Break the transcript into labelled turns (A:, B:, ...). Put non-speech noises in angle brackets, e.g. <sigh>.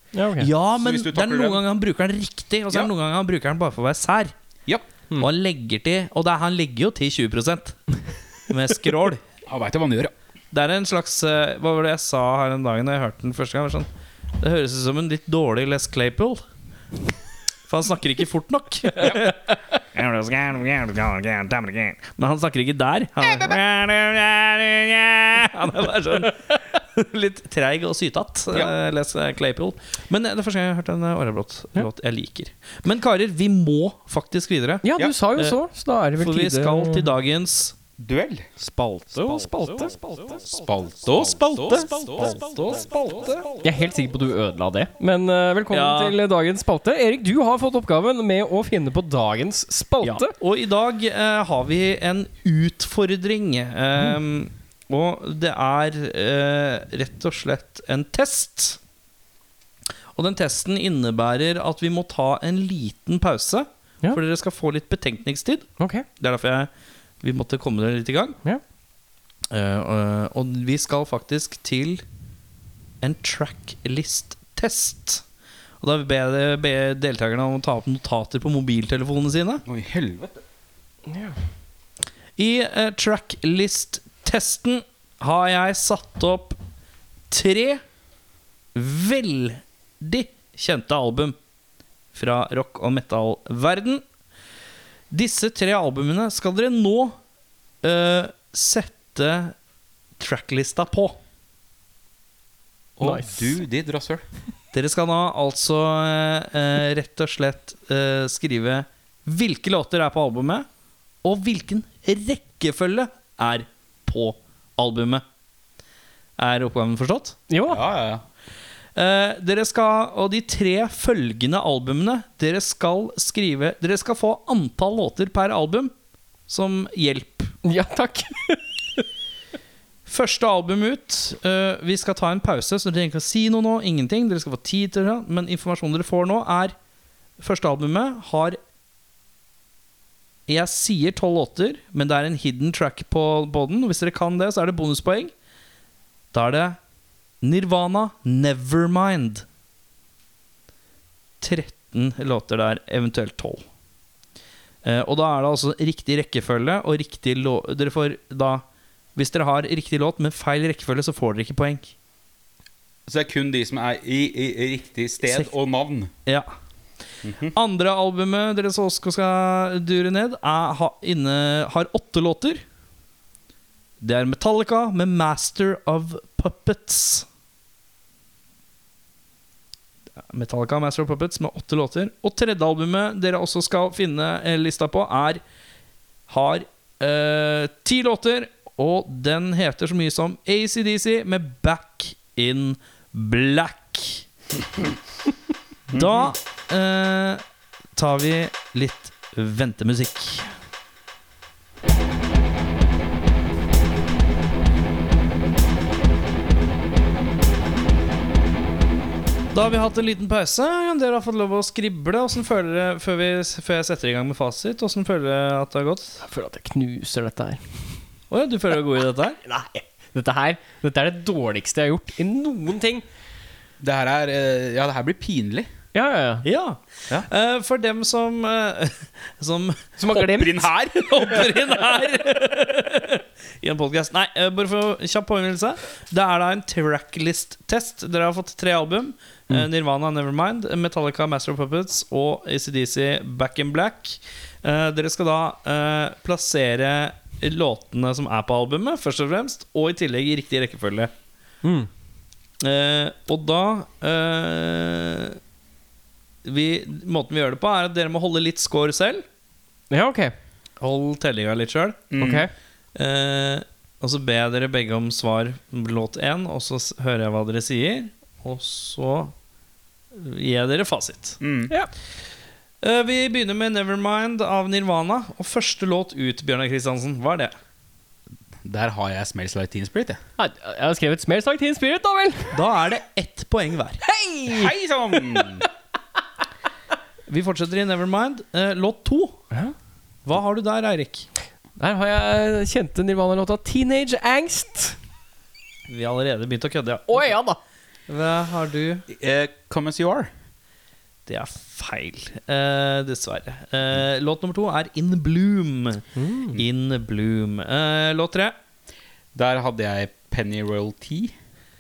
A: Ja, ok.
B: Ja,
C: Så
B: men
C: hvis du
B: det er
C: takler
B: noen
C: den-
B: ganger han bruker den riktig, og så
C: Ja.
B: er det noen ganger han bruker den bare for å være sær.
C: Ja.
B: Og han legger til Og det er, han legger jo til <laughs> 20 med skrål.
C: Han veit hva han gjør, ja.
B: Det er en slags eh, Hva var det jeg sa her en dag da jeg hørte den første gang? Det, var sånn, det høres ut som en litt dårlig Les Claypool. For han snakker ikke fort nok. Men han snakker ikke der. Han er, han er bare sånn litt treig og sytete. eh, Les Claypool. Men eh, det er første gang jeg har hørt en Åreblåt-låt jeg liker. Men karer, vi må faktisk videre.
A: Ja, du
C: Ja.
A: sa jo så, så da er det vel
B: For vi
A: tide
B: skal
A: å-
B: til dagens
C: Duell.
B: spalte.
A: og spalte.
C: Spalte og spalte. Spalte og spalte.
A: Jeg er helt sikker på at du ødela det, men eh, velkommen
B: Ja.
A: til dagens spalte. Erik, du har fått oppgaven med å finne på dagens spalte.
B: Ja. Og i dag eh, har vi en utfordring. eh, Og det er eh, rett og slett en test. Og den testen innebærer at vi må ta en liten pause.
A: Ja.
B: For dere skal få litt betenkningstid.
A: Ok.
B: Det er derfor jeg, vi måtte komme dere litt i gang.
A: Ja.
B: Eh, eh, og vi skal faktisk til en tracklist-test. Og da ber jeg ber jeg deltakerne om å ta opp notater på mobiltelefonene sine.
C: Oi, helvete.
B: I eh, tracklist-testen har jeg satt opp tre veldig kjente album fra rock- og metal-verden. Disse tre albumene skal dere nå eh, sette tracklista på.
C: Å,
A: Nice.
C: du ditt rasshøl.
B: Dere skal da altså eh, rett og slett eh, skrive hvilke låter er på albumet, og hvilken rekkefølge er på albumet. Er oppgaven forstått?
A: Jo da.
C: Ja, ja, ja.
B: Eh, dere skal, og de tre følgende albumene Dere skal skrive Dere skal få antall låter per album som hjelp.
A: Ja, takk.
B: Første album ut. Eh, vi skal ta en pause, så dere trenger ikke å si noe nå. Ingenting. Dere skal få tid til det. Men informasjonen dere får nå, er Første albumet har Jeg sier tolv låter, men det er en hidden track på, på den. Hvis dere kan det, så er det bonuspoeng. Da er det Nirvana Nevermind. 13 låter der, eventuelt 12. Eh, og da er det altså riktig rekkefølge og riktig lå... Dere får da hvis dere har riktig låt, men feil rekkefølge, så får dere ikke poeng.
C: Så det er kun de som er i, i, i riktig sted
B: Sek-
C: og navn.
B: Ja. Andre albumet dere så skal- skal dure ned, er, ha, inne, har åtte låter. Det er Metallica med 'Master of Puppets'. Metallica Master of Puppets med åtte låter. Og tredje albumet dere også skal finne eh, lista på, er har eh, ti låter, og den heter så mye som ACDC med 'Back in Black'. Da eh, tar vi litt ventemusikk. Da har vi hatt en liten pause. Dere har fått lov å skrible. Hvordan føler dere, før, vi, før jeg setter i gang med fasit, hvordan føler dere at det har gått?
A: Jeg føler at jeg knuser dette her.
B: Å ja, du føler deg god i dette her?
A: Nei. Dette her Dette er det dårligste jeg har gjort i noen ting.
C: Det her er eh, Ja, det her blir pinlig.
A: Ja, ja, ja.
B: Ja.
C: Ja.
B: Eh, for dem som, eh, <laughs> som
A: Som har glemt.
C: inn her!
B: <laughs> hopper inn her <laughs> i en podcast Nei, eh, bare for å- kjapp påminnelse. Det er da en tracklist-test. Dere har fått tre album. Eh, Nirvana, Nevermind, Metallica, Master of Puppets og ACDC, Back in Black. Eh, Dere skal da eh, plassere låtene som er på albumet, først og fremst, og i tillegg i riktig rekkefølge.
A: Mm.
B: Eh, og da eh, vi, Måten vi gjør det på, er at dere må holde litt score selv.
A: Ja, ok.
B: Hold tellinga litt sjøl.
C: Mm.
A: Ok.
B: Eh, og så ber jeg dere begge om svar låt én, og så s- hører jeg hva dere sier. Og så gir jeg dere fasit.
C: Mm.
A: Ja.
B: Eh, vi begynner med 'Nevermind' av Nirvana. Og første låt ut, Bjørnar Kristiansen, hva er det?
C: Der har jeg Smells Like Teen Spirit, jeg.
A: Nei, Jeg har skrevet 'Smells like teen spirit', da vel.
B: Da er det ett poeng hver.
C: Hei sann! <laughs>
B: Vi fortsetter i 'Nevermind'. Eh, låt to.
A: Ja.
B: Hva har du der, Eirik?
A: Der har jeg kjente Nirvana-låta 'Teenage Angst'.
B: Vi har allerede begynt å kødde, ja.
A: Å ja da.
B: Hva har du?
C: Eh, Come As You Are.
B: Det er feil, eh, dessverre. Eh, låt nummer to er 'In Bloom'. In Bloom. Eh, låt tre.
C: Der hadde jeg Penny Royal Tea.